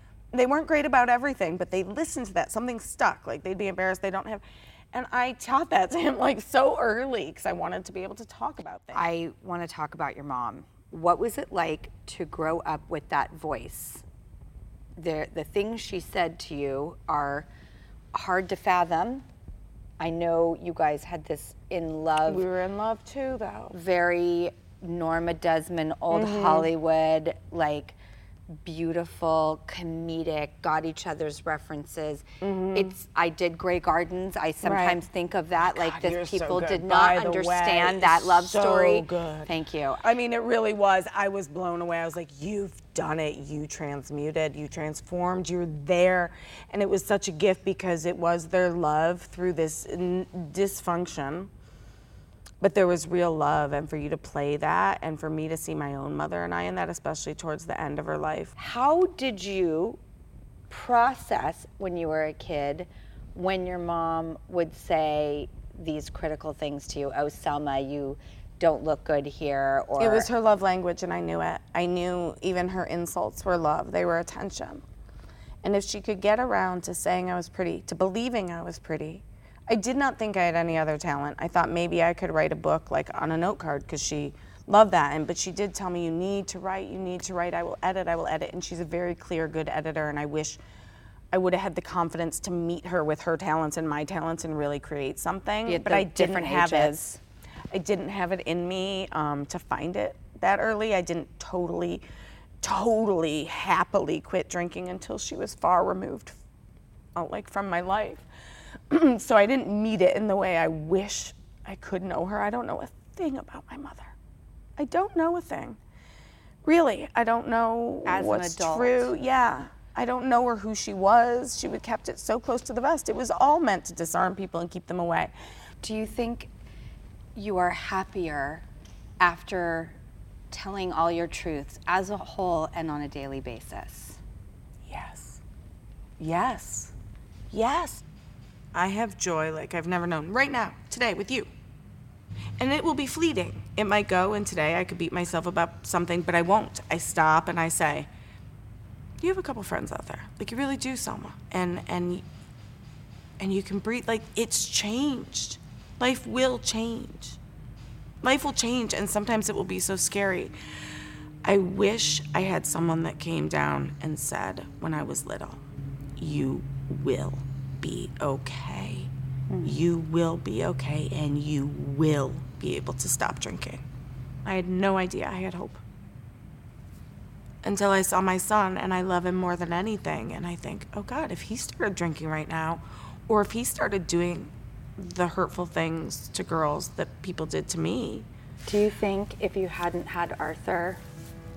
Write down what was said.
They weren't great about everything, but they listened to that. Something stuck. Like they'd be embarrassed they don't have. And I taught that to him like so early because I wanted to be able to talk about things. I want to talk about your mom. What was it like to grow up with that voice? The, the things she said to you are hard to fathom. I know you guys had this in love, we were in love too, though. very Norma Desmond, old mm-hmm. Hollywood, like beautiful, comedic, got each other's references. Mm-hmm. It's I did Grey Gardens. I sometimes think of that like God, this people good. did not By the way, understand that love so story. good. Thank you. I mean, it really was. I was blown away. I was like, you've done it. You transmuted, you transformed, you're there. And it was such a gift because it was their love through this n- dysfunction. But there was real love, and for you to play that, and for me to see my own mother and I in that, especially towards the end of her life. How did you process when you were a kid when your mom would say these critical things to you? Oh, Selma, you don't look good here. Or It was her love language, and I knew it. I knew even her insults were love, they were attention. And if she could get around to saying I was pretty, to believing I was pretty, I did not think I had any other talent. I thought maybe I could write a book like on a note card because she loved that. And but she did tell me you need to write, you need to write. I will edit, I will edit. And she's a very clear, good editor. And I wish I would have had the confidence to meet her with her talents and my talents and really create something. But the I didn't different have ages. it. I didn't have it in me um, to find it that early. I didn't totally, totally happily quit drinking until she was far removed, uh, like from my life. so I didn't meet it in the way I wish I could know her. I don't know a thing about my mother. I don't know a thing. Really, I don't know As an what's adult. true. Yeah. I don't know her who she was. She would kept it so close to the vest. It was all meant to disarm people and keep them away. Do you think you are happier after telling all your truths as a whole and on a daily basis? Yes. Yes. Yes. I have joy like I've never known right now, today, with you. And it will be fleeting. It might go, and today I could beat myself about something, but I won't. I stop and I say, You have a couple friends out there. Like, you really do, Selma. And, and, and you can breathe. Like, it's changed. Life will change. Life will change, and sometimes it will be so scary. I wish I had someone that came down and said when I was little, You will be okay. Hmm. You will be okay, and you will be able to stop drinking. I had no idea I had hope. until I saw my son and I love him more than anything. And I think, oh God, if he started drinking right now, or if he started doing the hurtful things to girls that people did to me, Do you think if you hadn't had Arthur,